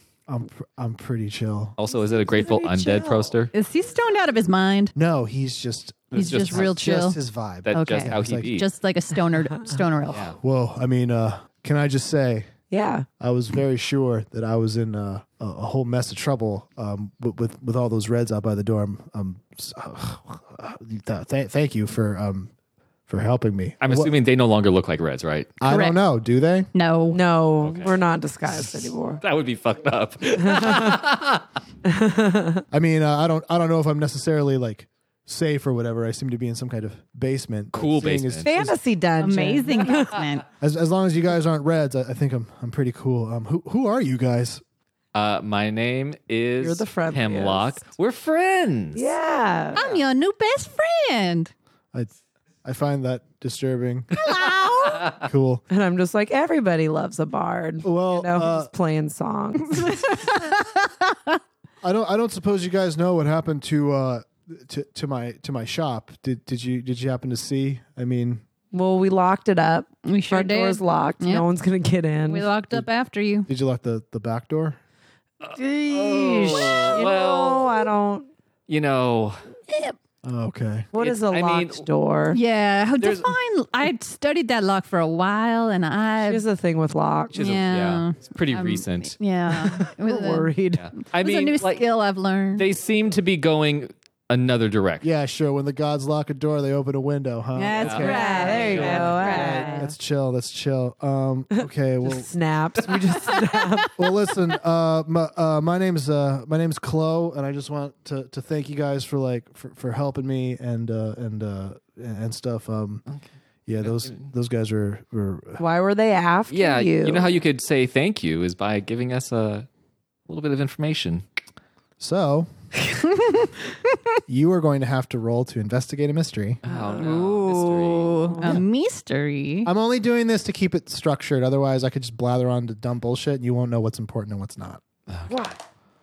I'm pr- I'm pretty chill. Also, is it a Grateful very Undead chill. poster? Is he stoned out of his mind? No, he's just He's just just, real just chill. his vibe. That's just Okay. how he It's like- be. Just like a stoner stoner elf. Whoa, I mean, uh, can I just say yeah. I was very sure that I was in uh, a, a whole mess of trouble um, with, with with all those Reds out by the door. I'm, I'm s- uh, th- th- thank you for um, for helping me. I'm What- assuming they no longer look like Reds, right? I Correct. don't know. Do they? No. No, we're not disguised anymore. That would be fucked up. I mean, uh, I don't. I don't know if I'm necessarily like safe or whatever. I seem to be in some kind of basement. Cool Seeing as- basement. As, Fantasy dungeon. Amazing man. as, as long as you guys aren't Reds, I, I think I'm I'm pretty cool. Um, who who are you guys? Uh, my name is You're the friendliest. Hemlock. We're friends. Yeah. I'm your new best friend. I I find that disturbing. Hello. cool. And I'm just like, everybody loves a bard. Well, you know, uh, just playing songs. I don't. I don't suppose you guys know what happened to uh to, to my to my shop. Did did you did you happen to see? I mean, well, we locked it up. We sure Our door's did. locked. Yeah. No one's gonna get in. We locked up after you. did you lock the the back door? Oh. Yeesh. You know, well- I don't. You know, Oh, Okay. What It's- is a I mean- locked door? Yeah, how There's- define. I studied that lock for a while, and I Here's the thing with locks. she's a- yeah. Yeah. it's pretty Um, recent. yeah, it was, We're a, worried. Yeah. I it was a mean, new like, skill I've learned. they seem to be going another direction. Yeah, sure. When the gods lock a door, they open a window, huh? That's Okay. right. There you Sure. go. Yeah. All Right. right. That's chill. That's chill. Um. Okay. Well. Just snaps. We just snap. well. Listen. Uh. My, uh, my name's uh. My name's Chloe, and I just want to, to thank you guys for like for, for helping me and uh and uh and stuff. Um. Yeah. Those those guys are were Why were they after Yeah, you? you. know how you could say thank you is by giving us a little bit of information. So you are going to have to roll to investigate a mystery. Oh no, Ooh, a mystery. I'm only doing this to keep it structured. Otherwise, I could just blather on to dumb bullshit and you won't know what's important and what's not.